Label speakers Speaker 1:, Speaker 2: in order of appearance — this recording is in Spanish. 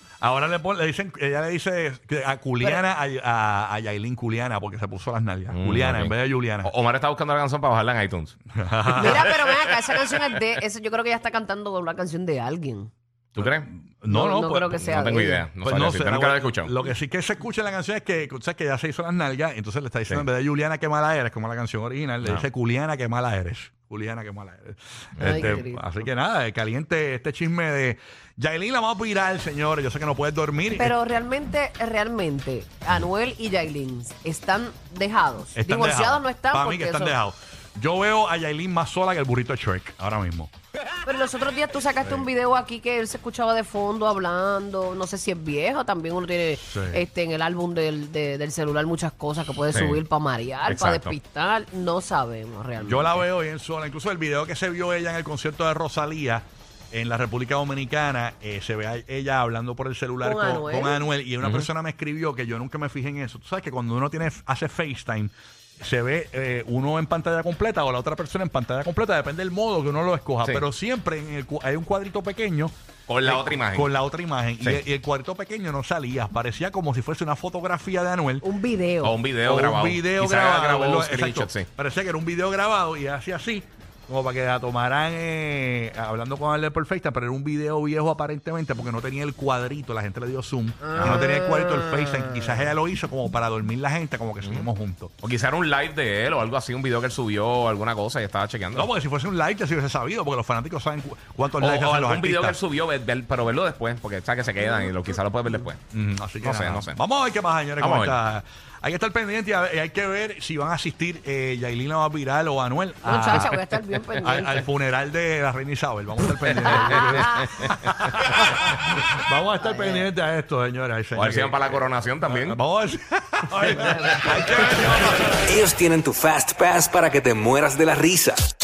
Speaker 1: Ahora le, pon- le dicen, ella le dice que a Juliana, a, a, a Yailin Juliana, porque se puso las nalgas.
Speaker 2: Mm,
Speaker 1: Juliana
Speaker 2: ok.
Speaker 1: en vez de Juliana.
Speaker 2: O- Omar está buscando la canción para bajarla en iTunes.
Speaker 3: Mira, pero ven acá, esa canción es de. ese- yo creo que ella está cantando una canción de alguien.
Speaker 2: ¿Tú crees?
Speaker 1: No, no,
Speaker 3: no
Speaker 1: pues-
Speaker 3: creo que sea
Speaker 2: No tengo idea. No
Speaker 1: Pues no sé,
Speaker 2: Nunca la
Speaker 1: la-
Speaker 2: he escuchado.
Speaker 1: Lo que sí que se escucha en la canción es que, tú sabes que ya se hizo las nalgas, entonces le está diciendo
Speaker 2: Sí.
Speaker 1: en vez de Juliana qué mala eres, como la canción original, le
Speaker 2: Ah.
Speaker 1: dice Juliana qué mala eres. Juliana qué mala eres.
Speaker 3: Ay,
Speaker 1: Este,
Speaker 3: qué lindo.
Speaker 1: así que nada, eh, caliente este chisme de Yailin la vamos a virar, señores. Yo sé que no puedes dormir.
Speaker 3: Pero realmente, realmente, Anuel y Yailin están dejados.
Speaker 1: Están
Speaker 3: Divorciados
Speaker 1: dejados.
Speaker 3: no están
Speaker 1: Para mí que están
Speaker 3: eso-
Speaker 1: dejados. Yo veo a Yailin más sola que el burrito de Shrek ahora mismo.
Speaker 3: Pero los otros días tú sacaste un video aquí que él se escuchaba de fondo hablando, no sé si es viejo, también uno tiene
Speaker 1: Sí.
Speaker 3: este en el álbum del, de- del celular muchas cosas que puede
Speaker 2: Sí.
Speaker 3: subir para marear, para
Speaker 2: Exacto.
Speaker 3: despistar, no sabemos realmente.
Speaker 1: Yo la veo bien sola. Incluso el video que se vio ella en el concierto de Rosalía en la República Dominicana, eh, se ve a ella hablando por el celular
Speaker 3: Con
Speaker 1: con,
Speaker 3: Anuel.
Speaker 1: con Anuel. Y una persona me escribió que yo nunca me fijé en eso. Tú sabes que cuando uno tiene hace FaceTime, se ve eh, uno en pantalla completa o la otra persona en pantalla completa, depende del modo que uno lo escoja.
Speaker 2: Sí.
Speaker 1: Pero siempre en el cu- hay un cuadrito pequeño.
Speaker 2: Con la
Speaker 1: eh,
Speaker 2: otra imagen.
Speaker 1: Con la otra imagen. Y
Speaker 2: Sí.
Speaker 1: el- Y, el cuadrito pequeño no salía. Parecía como si fuese una fotografía de Anuel.
Speaker 3: un video.
Speaker 2: O un video
Speaker 1: O
Speaker 2: grabado.
Speaker 1: Un video
Speaker 2: Quizá
Speaker 1: grabado.
Speaker 2: grabó
Speaker 1: lo-
Speaker 2: un
Speaker 1: exacto.
Speaker 2: screenshot, sí.
Speaker 1: Parecía que era un video grabado y hacía así. Como para que la tomaran eh, hablando con el perfecta, pero era un video viejo aparentemente porque no tenía el cuadrito, la gente le dio zoom. y no tenía el cuadrito del FaceTime. Quizás ella lo hizo como para dormir la gente, como que seguimos juntos.
Speaker 2: O quizá era un live de él o algo así, un video que él subió o alguna cosa y estaba chequeando.
Speaker 1: No, porque si fuese un like ya se hubiese sabido, porque los fanáticos saben cu- cuántos likes
Speaker 2: o
Speaker 1: hacen los
Speaker 2: algún video que él
Speaker 1: artistas.
Speaker 2: subió, ver- ver- pero verlo después, porque sabes que se quedan y lo, quizá lo puedes ver después.
Speaker 1: Mm, así que
Speaker 2: No sé,
Speaker 1: nada.
Speaker 2: no sé.
Speaker 1: Vamos a ver qué pasa, señores.
Speaker 2: Vamos
Speaker 1: cómo
Speaker 2: a ver.
Speaker 1: está. Hay que estar pendiente y y hay que ver si van a asistir eh, Yailin la más viral o Anuel a-
Speaker 3: Muchacha, voy a estar bien pendiente.
Speaker 1: al, al funeral de la reina Isabel. Vamos a estar pendientes. Vamos a estar pendientes a esto, señores. Ay,
Speaker 2: O a
Speaker 1: señor,
Speaker 2: ver si van
Speaker 1: que-
Speaker 2: para la coronación también.
Speaker 1: Vamos a ver si- Ay, hay que ver qué va a pasar.
Speaker 4: Ellos tienen tu Fast Pass para que te mueras de la risa.